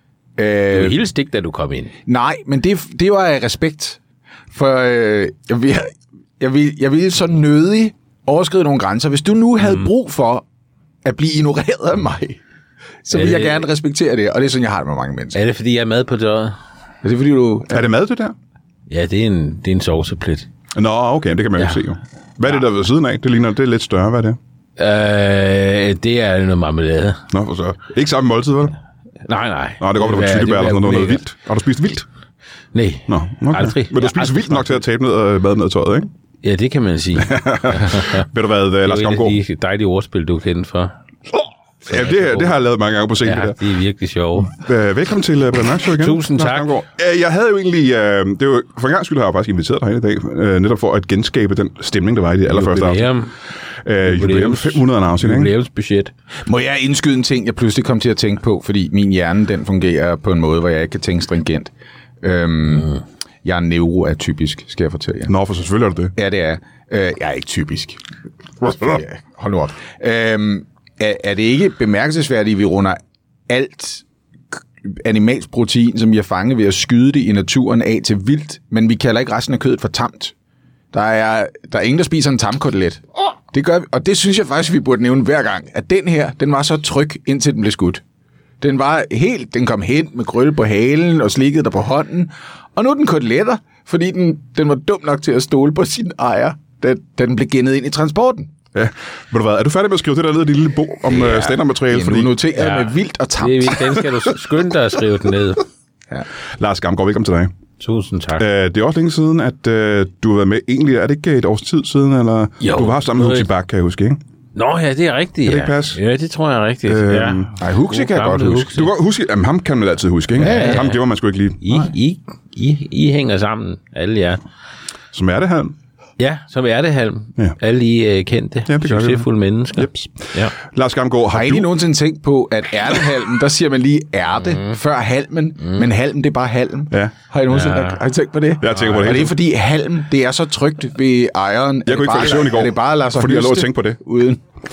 Det var Øh, helt stik, da du kom ind. nej, men det, det var af respekt. For øh, jeg, vil, jeg, vil, jeg ville så nødig overskride nogle grænser. Hvis du nu havde brug for at blive ignoreret af mig, så vil Øh. jeg gerne respektere det. Og det er sådan, jeg har det med mange mennesker. Er det, fordi jeg er med på døret? Er det fordi, du... Er det mad, det der? Ja, det er en, det er en sovseplet. Nå, okay, det kan man jo Ja. se jo. Hvad er det, der er ved siden af? Det ligner, det er lidt større, hvad er det? Øh, det er noget marmelade. Nå, for så. Ikke samme måltid, vel? Nej, nej. Nej, det er godt, at det var vil tyttebær eller være sådan noget, noget ulækkert. vildt. Har du spist vildt? Nej. Nå, okay. Aldrig. Men du Jeg har spiser aldrig vildt nok til at tabe ned og mad ned i tøjet, ikke? Ja, det kan man sige. det Ved du hvad, øh, Lars er jo Gamgaard? et af de dejlige ordspil, du kender for. Ja, det, det har jeg lavet mange gange på scenen, det Ja, der. det er virkelig sjovt. Øh, velkommen til uh, Brian Mørk Show igen. Tusind Lars tak. Damgaard. Øh, jeg havde jo egentlig, øh, det var, for en gang skyld har jeg faktisk inviteret dig her i dag, øh, netop for at genskabe den stemning, der var i det allerførste afsnit. Jubilæum, Øh, jubilæum Jubilæums- 500 afsnit, ikke? jubilæumsbudget. Må jeg indskyde en ting, jeg pludselig kom til at tænke på, fordi min hjerne den fungerer på en måde, hvor jeg ikke kan tænke stringent. Øhm, mm. Jeg er neuroatypisk, skal jeg fortælle jer. Nå, for selvfølgelig er det det. Ja, det er. Øh, jeg er ikke typisk. Ja, hold nu op. Øhm, er, er det ikke bemærkelsesværdigt, at vi runder alt k- animalsk protein, som vi har fanget ved at skyde det i naturen af til vildt, men vi kalder ikke resten af kødet for tamt. Der er, der er ingen, der spiser en tamkotelet. Det gør vi, og det synes jeg faktisk, vi burde nævne hver gang, at den her, den var så tryg, indtil den blev skudt. Den var helt, den kom hen med krølle på halen og slikkede dig på hånden, og nu er den koteletter, fordi den, den var dum nok til at stole på sin ejer, da, da den blev gennet ind i transporten. Ja. Ved du hvad, er du færdig med at skrive det der ned i dit lille bog om ja. standardmateriale? Jamen, Fordi du noterer Ja. ja. med vildt og tamt. Det er vildt. Den skal du skynde dig at skrive den ned. Lars Gamgaard, velkommen til dig. Tusind tak. Øh, det er også længe siden, at øh, du har været med. Egentlig er det ikke et års tid siden, eller Jo. du var sammen med Noget- Huxi Bak, kan jeg huske, ikke? Nå ja, det er rigtigt. Kan det ja. ikke passe? Ja, det tror jeg er rigtigt. Øhm, ja. Ej, Huxi kan jeg godt Gamle huske. Du kan godt huske, jamen, ham kan man altid huske, ikke? ja, ja. Ham glemmer man sgu ikke lige. I, I, I, I hænger sammen, alle jer. Som er det her. Ja, som er det, Halm. Ja. Alle I uh, kendte, Ja, det gør vi. succesfulde mennesker. Jeps. Ja. Lars Gamgaard, har, Har I du... egentlig nogensinde tænkt på, at ærtehalmen, der siger man lige ærte mm. før halmen, mm. men halm, det er bare halm. Mhm. Ja. Har I nogensinde ja. har I tænkt på det? Jeg tænker på det hele Og det tiden. er fordi halm, det er så trygt ved ejeren. at Jeg kunne ikke bare falde i søvn i går, at det bare lader sig fordi jeg lå og høste tænkte på det. Uden.